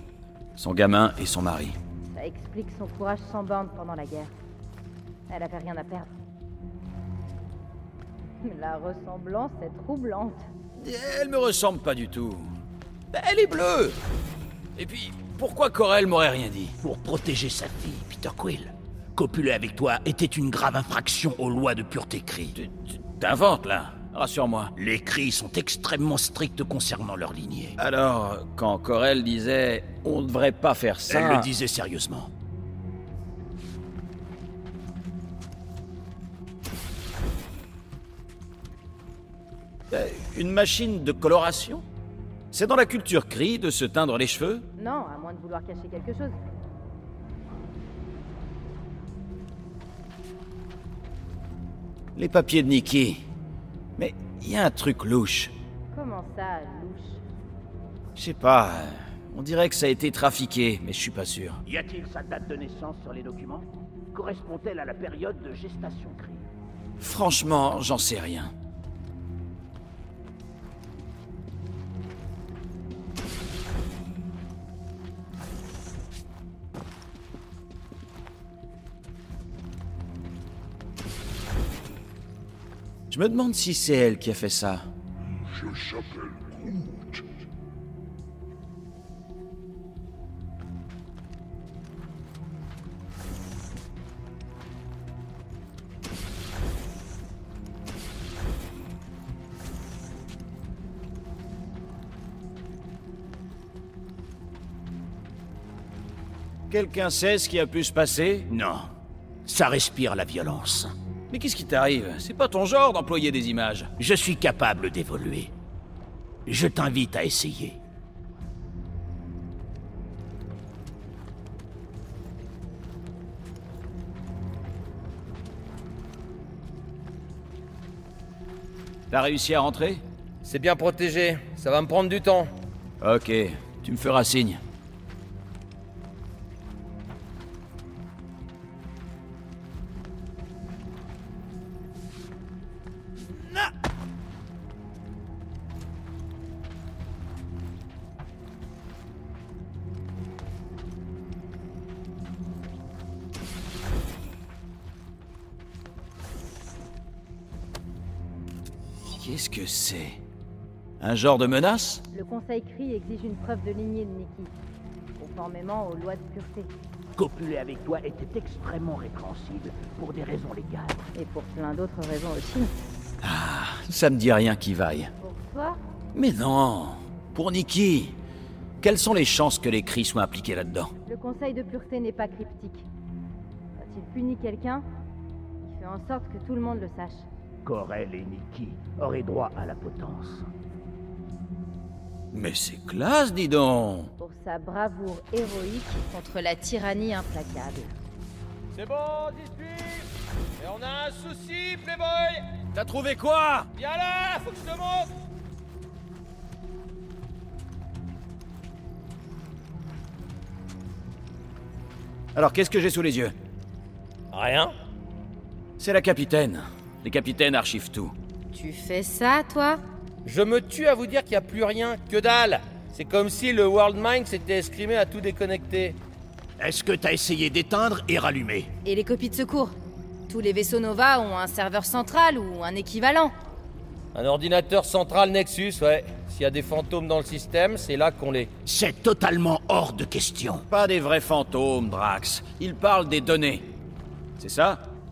Son gamin et son mari. Ça explique son courage sans borne pendant la guerre. Elle avait rien à perdre. La ressemblance est troublante. Elle me ressemble pas du tout. Bah, Elle est bleue Et puis, pourquoi Corel m'aurait rien dit Pour protéger sa fille, Peter Quill. Copuler avec toi était une grave infraction aux lois de pureté cri. T'inventes là, rassure-moi. Les cris sont extrêmement stricts concernant leur lignée. Alors, quand Corel disait on ne devrait pas faire ça. Elle le disait sérieusement. Euh, Une machine de coloration C'est dans la culture cri de se teindre les cheveux Non, à moins de vouloir cacher quelque chose. Les papiers de Nikki. Mais il y a un truc louche. Comment ça, louche Je sais pas. euh, On dirait que ça a été trafiqué, mais je suis pas sûr. Y a-t-il sa date de naissance sur les documents Correspond-elle à la période de gestation cri Franchement, j'en sais rien. Je me demande si c'est elle qui a fait ça. Je s'appelle Groot. Quelqu'un sait ce qui a pu se passer Non. Ça respire la violence. Mais qu'est-ce qui t'arrive C'est pas ton genre d'employer des images. Je suis capable d'évoluer. Je t'invite à essayer. T'as réussi à rentrer C'est bien protégé. Ça va me prendre du temps. Ok, tu me feras signe. Qu'est-ce que c'est Un genre de menace Le Conseil CRI exige une preuve de lignée de Nikki, conformément aux lois de pureté. Copuler avec toi était extrêmement répréhensible pour des raisons légales. Et pour plein d'autres raisons aussi. Ça me dit rien qui vaille. Pour toi, Mais non Pour Nikki Quelles sont les chances que les cris soient impliqués là-dedans le Conseil de pureté n'est pas cryptique. Quand il punit quelqu'un, il fait en sorte que tout le monde le sache. Corel et Nikki auraient droit à la potence. Mais c'est classe, dis donc Pour sa bravoure héroïque contre la tyrannie implacable. C'est bon, 18 Et on a un souci, Playboy T'as trouvé quoi Viens là, faut que je te montre Alors qu'est-ce que j'ai sous les yeux Rien C'est la capitaine. Les capitaines archivent tout. Tu fais ça, toi Je me tue à vous dire qu'il n'y a plus rien, que dalle C'est comme si le World Mind s'était escrimé à tout déconnecter. Est-ce que t'as essayé d'éteindre et rallumer Et les copies de secours Tous les vaisseaux Nova ont un serveur central ou un équivalent. Un ordinateur central Nexus, ouais. S'il y a des fantômes dans le système, c'est là qu'on les... C'est totalement hors de question. Pas des vrais fantômes, Drax. Ils parlent des données. C'est ça